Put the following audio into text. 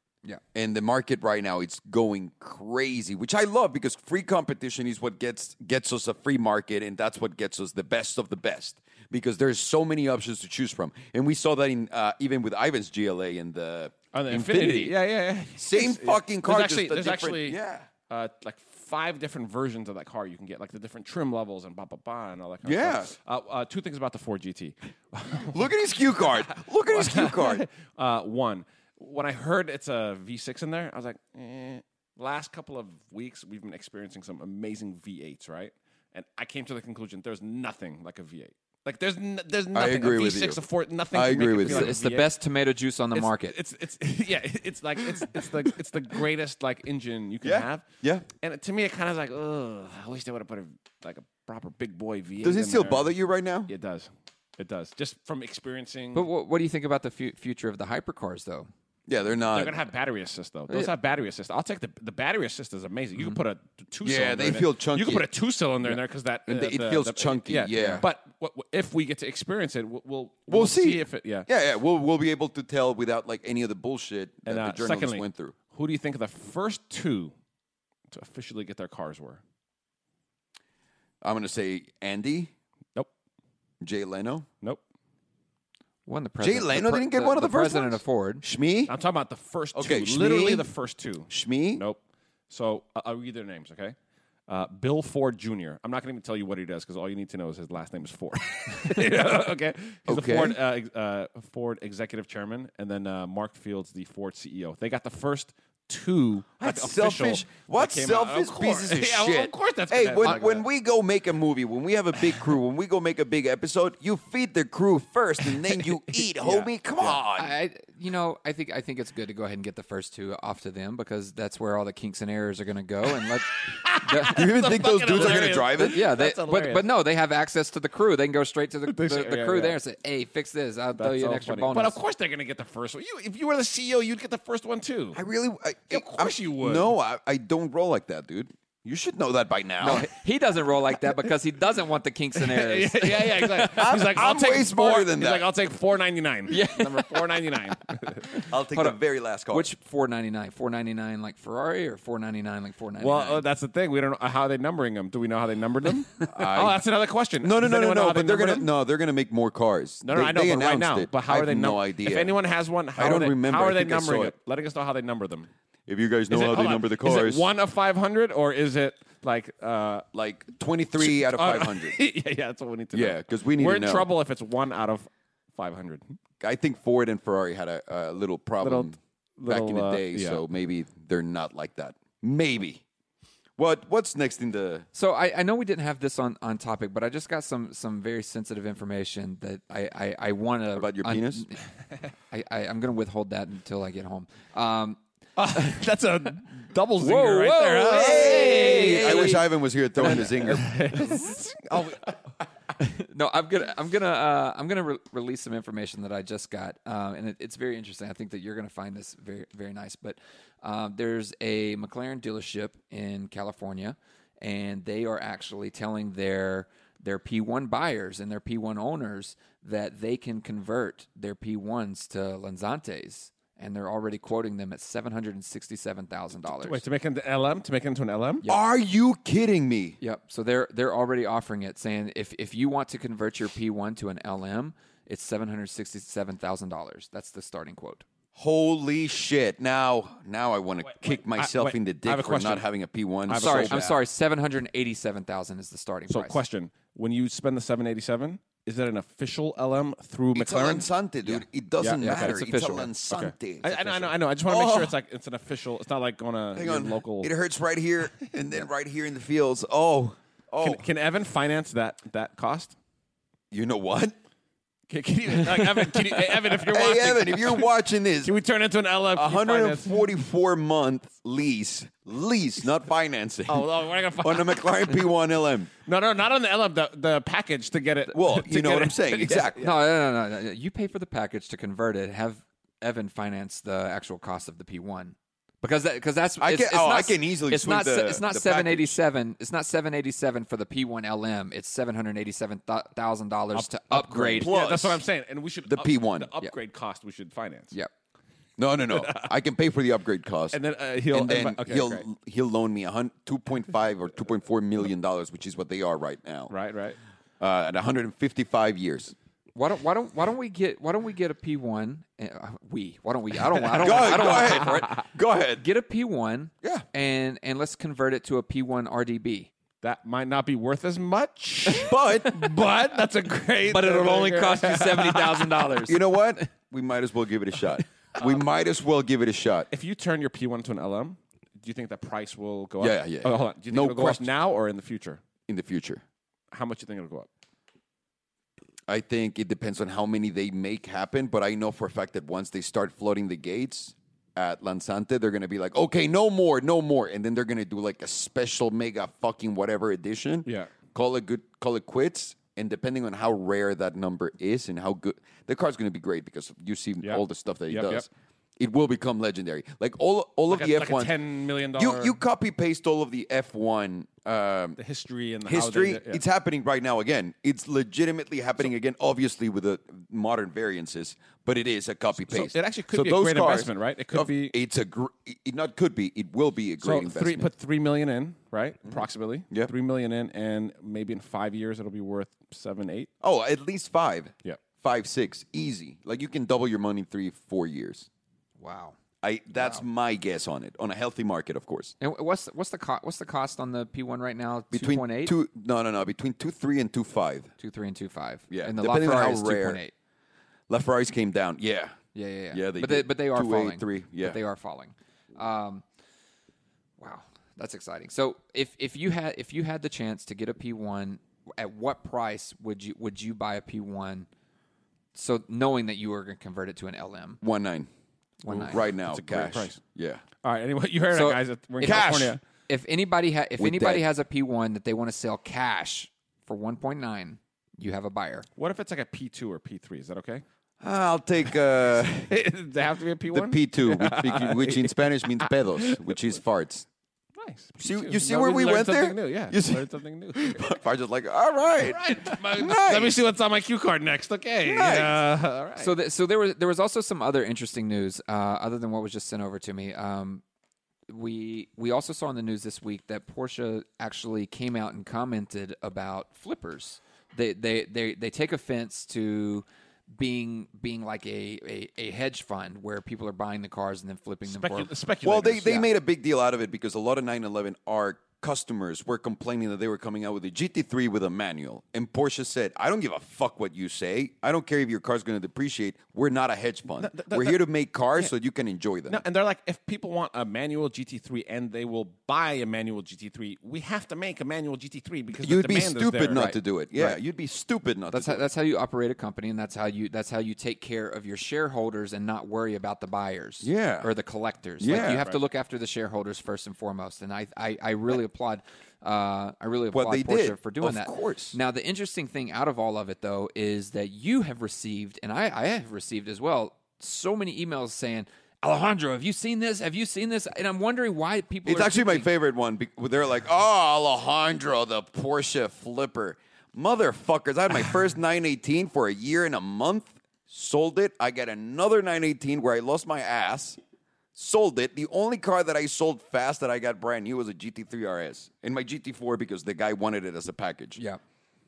Yeah. And the market right now it's going crazy, which I love because free competition is what gets gets us a free market and that's what gets us the best of the best because there's so many options to choose from. And we saw that in uh, even with Ivan's GLA and the, On Oh, the Yeah, yeah, yeah. Same fucking car There's just actually, a there's different- actually yeah. uh, like five different versions of that car you can get, like the different trim levels and blah blah blah and all that. Kind Yeah. Of stuff. Uh, uh, two things about the Ford GT. Look at his cue card. Look at his cue card. uh, one, when I heard it's a V6 in there, I was like, eh. last couple of weeks we've been experiencing some amazing V8s, right? And I came to the conclusion there's nothing like a V8. Like there's n- there's nothing. agree a V6, with you. a Ford, nothing. I can make agree it with feel you. like a It's the V8. best tomato juice on the market. It's it's yeah. It's like it's it's the it's the greatest like engine you can Yeah, have. yeah. And to me, it kind of like, ugh. I wish they would have put a like a proper big boy V. Does it still bother you right now? It does. It does. Just from experiencing. but what, what do you think about the fu- future of the hypercars, though? Yeah, they're not. they're gonna have battery assist though. Those have battery assist. I'll take the the battery assist is amazing. You can Mm-hmm. put a two. Yeah, they in it. feel You chunky. can put a two cylinder in there because that uh, And it feels chunky, yeah. But what, what- if we get to experience it, we'll we'll, We'll see. if it. Yeah. yeah, yeah. We'll we'll be able to tell without like any of the bullshit that And uh, the journalists secondly, went through. who do you think the first two to officially get their cars were? I'm gonna say Andy, Nope. Jay Leno, Nope. One the Jay president. Leno the pre- didn't get one of the first president ones? of Ford. Shmi, I'm talking about the first Okay, two. Literally Shmi. the first two. Shmi. Nope. So I- I'll read their names, okay? Uh, Bill Ford Jr. I'm not going to even tell you what he does because all you need to know is his last name is Ford. okay. He's the Okay. Ford, uh, ex- uh, Ford executive chairman, and then uh, Mark Fields, the Ford CEO. They E got the first two. Like, That's official selfish. that What came out. selfish Of course. pieces of Yeah, shit? Of course, that's Hey, gonna when, happen. when we go make a movie, when we have a big crew, when we go make a big episode, you feed the crew first, and then you eat, homie. Come on. I, you know, I think I think it's good to go ahead and get the first two off to them because that's where all the kinks and errors are going to go. And let, Do you even think those fucking dudes are gonna hilarious. drive it? yeah, they, That's but hilarious. but no, they have access to the crew. They can go straight to the, the, say- the yeah, crew yeah. there and say, "Hey, fix this. I'll throw you an so extra funny. bonus." But of course, they're gonna get the first one. You, if you were the CEO, you'd get the first one too. I really. I, Of course I'm- you would. No, I, I don't roll like that, dude. You should know that by now. No, he doesn't roll like that because he doesn't want the kinks and yeah, errors. yeah, yeah, exactly. He's like, I'll I'm take way smarter four- than he's that. like, I'll take four ninety nine. Yeah, number four ninety nine. I'll take the very last call. Which four ninety nine? Four ninety nine like Ferrari or four ninety nine like four ninety Well, nine? uh, that's the thing. We don't know how are they numbering them. Do we know how they numbered them? oh, that's another question. No, no, Does no, no, anyone know no. how they But they're numbered gonna them? no, they're gonna make more cars. No, no, They- I know, they but right announced now. it. But how I are they? have num- no idea. If anyone has one, how I don't are they, remember. How I are they think I saw numbering it. it? Letting us know how they number them. if you guys know Is it- how hold they on. number the cars, Is it one of five hundred, or is it like? Uh, like twenty-three out of uh, five hundred. yeah, yeah, that's what we need to. know. Yeah, 'cause we need We're to in know. trouble if it's one out of five hundred. I think Ford and Ferrari had a, a little problem back in little, the uh, day, yeah. so maybe they're not like that. Maybe. What What's next in the? So I, I know we didn't have this on, on topic, but I just got some some very sensitive information that I I, I want to About your penis? I, I I'm gonna withhold that until I get home. Um, that's a double zinger Whoa, right whoa, there. huh? Hey, I wish Ivan was here throwing his zinger. no, I'm gonna I'm gonna uh, I'm gonna re- release some information that I just got, um, and it, it's very interesting. I think that you're gonna find this very very nice. But um, there's a McLaren dealership in California, and they are actually telling their their P1 buyers and their P1 owners that they can convert their P1s to Lanzantes, and they're already quoting them at seven hundred and sixty-seven thousand dollars. Wait, to make into LM, to make into an LM. Are you kidding me? Yep. So they're they're already offering it, saying if if you want to convert your P1 to an LM, it's seven hundred sixty seven thousand dollars. That's the starting quote. Holy shit! Now, now I want to kick myself wait, in the I have dick a for not question. having a P one. have a Sorry, question. I'm sorry. Seven hundred eighty seven thousand is the starting So, price. question: When you spend the seven eighty seven, is that an official LM through It's a McLaren? Lansante, dude. It doesn't Yeah, okay. matter. It's It's, official. a Okay. Lansante. It's I, I know, I official. know, I know. I just want to make Oh. sure it's like it's an official. It's not like going to Hang on. local. It hurts right here and then right here in the fields. Oh, oh. Can, can Evan finance that that cost? you know what? Can, can you, like, Evan, can you, hey, Evan, if you're Hey, watching, Evan, if you're watching this, can we turn into an LM? Can you finance- 144 month lease, lease, not financing. Oh, no, we're not gonna on find. a McLaren P1 LM. No, no, not on the LM. The, the package to get it. Well, to you know get what it. I'm saying. Exactly. No, no, no, no, no. You pay for the package to convert it. Have Evan finance the actual cost of the P1. Because that, because that's I it's- can- it's oh, not- I can easily It's smooth not the- it's not the seven eighty seven. It's not seven eighty seven for the P one LM. It's seven hundred eighty seven thousand dollars to upgrade. Plus- Yeah, that's what I'm saying. And we should The P1. the upgrade cost we should finance. Yep. No, no, no. I can pay for the upgrade cost. And then uh, he'll and then invi- okay, he'll great. he'll loan me a hun- 2.5 or 2.4 million dollars, which is what they are right now. right, right. Uh, at 155 years. Why don't why don't why don't we get why don't we get a P one? Uh, we why don't we? I don't I don't Go I ahead. don't Go want to ahead. pay for it. Go ahead. Get a P one. Yeah. And and let's convert it to a P one RDB. That might not be worth as much, But but that's a great. But it'll only Yeah. cost you seventy thousand dollars. you know what? We might as well give it a shot. We might as well give it a shot. if you turn your P1 to an LM, do you think the price will go Yeah, up? yeah, yeah. Oh, hold on. Do you think No it'll question. go up now or in the future? in the future. How much do you think it'll go up? I think it depends on how many they make happen, but I know for a fact that once they start flooding the gates at Lansante, they're going to be like, okay, no more, no more. And then they're going to do like a special mega fucking whatever edition. Yeah. Call it good, call it quits. And depending on how rare that number is and how good the car's going to be great because you see Yep. all the stuff that he Yep, does. yep. It will become legendary. Like all, all Like of a- the like a F1. $10 million You, you copy paste all of the F1 um, The history and the history How they, yeah. it's happening right now again it's legitimately happening again obviously with the modern variances but it is a copy paste it actually could be a great investment, right? It could of- be- it's a gr- it not could be it will be a great so investment Mm-hmm. three put three million in, right? Approximately. Yeah. Three million in, and maybe in five years it'll be worth seven, eight. oh at least five Yeah. five six easy like you can double your money in three four years wow. i that's my guess on it on a healthy market of course And what's what's the co- what's the cost on the P one right now? between 2.8? two no no no between two three and two five two three and two five. Yeah, And the depending on LaFerrari how is two rare. point eight. left ferraris came down yeah Yeah, yeah, yeah. yeah they but did. they but they are Two, eight, falling. three But yeah they are falling. Um, wow, that's exciting. So if if you had if you had the chance to get a P1, at what price would you would you buy a P1? So knowing that you were going to convert it to an LM. One nine. One nine. Right now, a great cash. price. Yeah. All right. Anyway, you heard So it, guys. We're in if- California. If anybody ha- if With anybody that- has a P1 that they want to sell cash for 1.9, you have a buyer. What if it's like a P two or P three? Is that okay? I'll take uh, Does it have to be a P the one? P two, which, which in Spanish means pedos, which is farts. Nice. See- P2. you see Now where we learned went something there? New. Yeah. You see- Learned something new. Farts is like, all right. My- Nice. Let me see what's on my cue card next. Okay. Nice. Uh, all right. So, th- so there was there was also some other interesting news uh, other than what was just sent over to me. Um, we we also saw in the news this week that Porsche actually came out and commented about flippers. They they they, they take offense to being being like a, a, a hedge fund where people are buying the cars and then flipping them for Specu- speculators. Well, they, they yeah. made a big deal out of it because a lot of 911 are customers were complaining that they were coming out with a GT3 with a manual. And Porsche said, I don't give a fuck what you say. I don't care if your car's going to depreciate. We're not a hedge fund. we're here to make cars so you can enjoy them. No, and they're like, if people want a manual GT3 and they will buy a manual GT3, we have to make a manual GT3 because the You'd be demand is stupid there. not Right. to do it. Yeah, you'd be stupid not that's to how, do that's how you operate a company and that's how you that's how you take care of your shareholders and not worry about the buyers Yeah. or the collectors Yeah. like you have to look after the shareholders first and foremost and i i, I really applaud uh, I really What applaud they Porsche did, for doing of that. course. Now the interesting thing out of all of it though is that you have received and I, I have received as well so many emails saying, Alejandro, have you seen this? Have you seen this? And I'm wondering why people It's are actually my thinking- favorite one. be- They're like, "Oh, Alejandro, the Porsche flipper, motherfuckers! I had my first 918 for a year and a month, sold it. I got another 918 where I lost my ass, sold it. The only car that I sold fast that I got brand new was a GT3 RS and my GT4 because the guy wanted it as a package. Yeah.